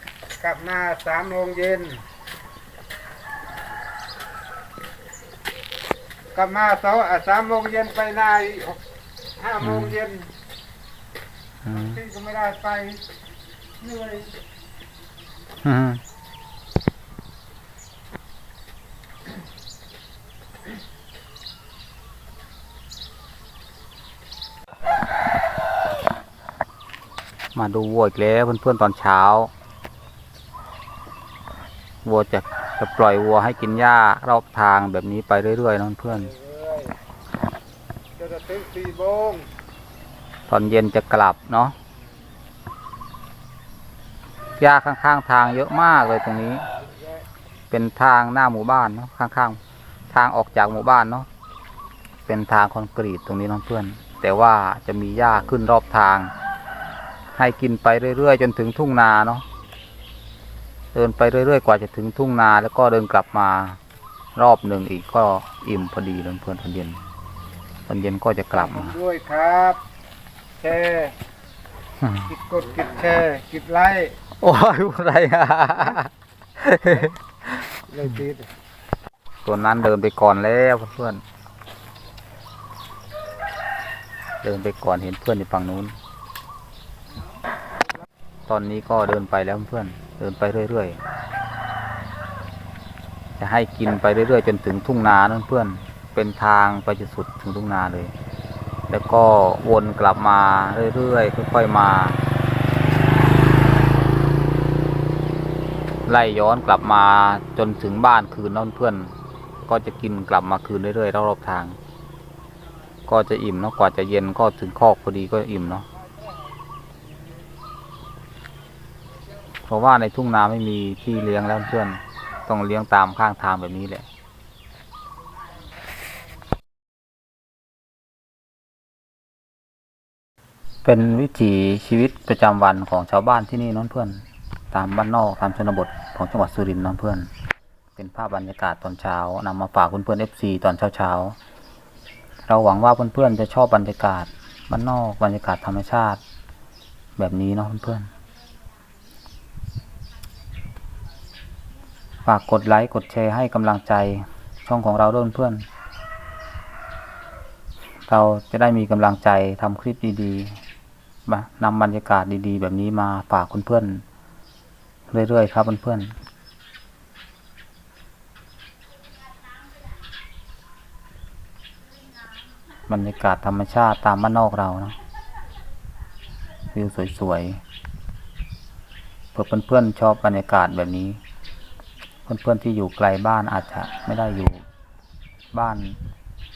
กลับมาสามโมงเย็นกลับมาสองอะสามโมงเย็นไปนาอีกห้าโมงเย็นอืมที่ก็ไม่ได้ไปเหนื่อย มาดูวัวอีกแล้วเพื่อนๆตอนเช้าวัวจะจะปล่อยวัวให้กินหญ้ารอบทางแบบนี้ไปเรื่อยๆนะเพื่อนเรื่อยจะจะถึงสี่โมงตอนเย็นจะกลับเนาะหญ้าข้างๆทางเยอะมากเลยตรงนี้ เป็นทางหน้าหมู่บ้านเนาะข้างๆ ทางออกจากหมู่บ้านเนาะเป็นทางคอนกรีตตรงนี้น้องเพื่อน แต่ว่าจะมีหญ้าขึ้นรอบทาง ให้กินไปเรื่อยๆ จนถึงทุ่งนาเนาะเดินไปเรื่อยๆ กว่าจะถึงทุ่งนาแล้วก็เดินกลับมารอบหนึ่งอีกก็อิ่มพอดีเลยเพื่อนตอนเย็นตอนเย็นก็จะกลับมาด้วยครับแชร์กิดกดกิดแชร์กิดไลค์โอ้ยอะไรอะเลยติดตัวนั้นเดินไปก่อนแล้วเพื่อนๆเดินไปก่อนเห็นเพื่อนอยู่ฝั่งนู้น ตอนนี้ก็เดินไปแล้วเพื่อนเดินไปเรื่อยๆ จะให้กินไปเรื่อยๆ จนถึงทุ่งนานั่นเพื่อน เป็นทางไปจนสุดถึงทุ่งนาเลย แล้วก็วนกลับมาเรื่อยๆ ค่อยๆมา ไล่ย้อนกลับมาจนถึงบ้านคืนนั่นเพื่อน ก็จะกินกลับมาคืนเรื่อยๆรอบๆทาง ก็จะอิ่มเนาะกว่าจะเย็นก็ถึงคอกพอดีก็อิ่มเนาะ เพราะว่าในทุ่งนาไม่มีที่เลี้ยงแล้วเพื่อนต้องเลี้ยงตามข้างทางแบบนี้แหละเป็นวิถีชีวิตประจำวันของชาวบ้านที่นี่น้องเพื่อน ตามบ้านนอกตามชนบทของจังหวัดสุรินทร์น้องเพื่อน เป็นภาพบรรยากาศตอนเช้านำมาฝากเพื่อนๆ FC ตอนเช้าๆเราหวังว่าเพื่อนๆจะชอบบรรยากาศบ้านนอกบรรยากาศธรรมชาติ แบบนี้เนาะเพื่อนๆ ฝากกดไลค์กดแชร์ให้กำลังใจช่องของเราด้วยเพื่อน เราจะได้มีกำลังใจทำคลิปดีๆมานำบรรยากาศดีๆ แบบนี้มาฝากเพื่อนๆเรื่อยๆครับเพื่อนๆบรรยากาศธรรมชาติตามบ้านนอกเราเนาะวิวสวยๆเพื่อเพื่อนๆชอบบรรยากาศแบบนี้ เพื่อนๆที่อยู่ไกลบ้านอาจจะไม่ได้อยู่บ้าน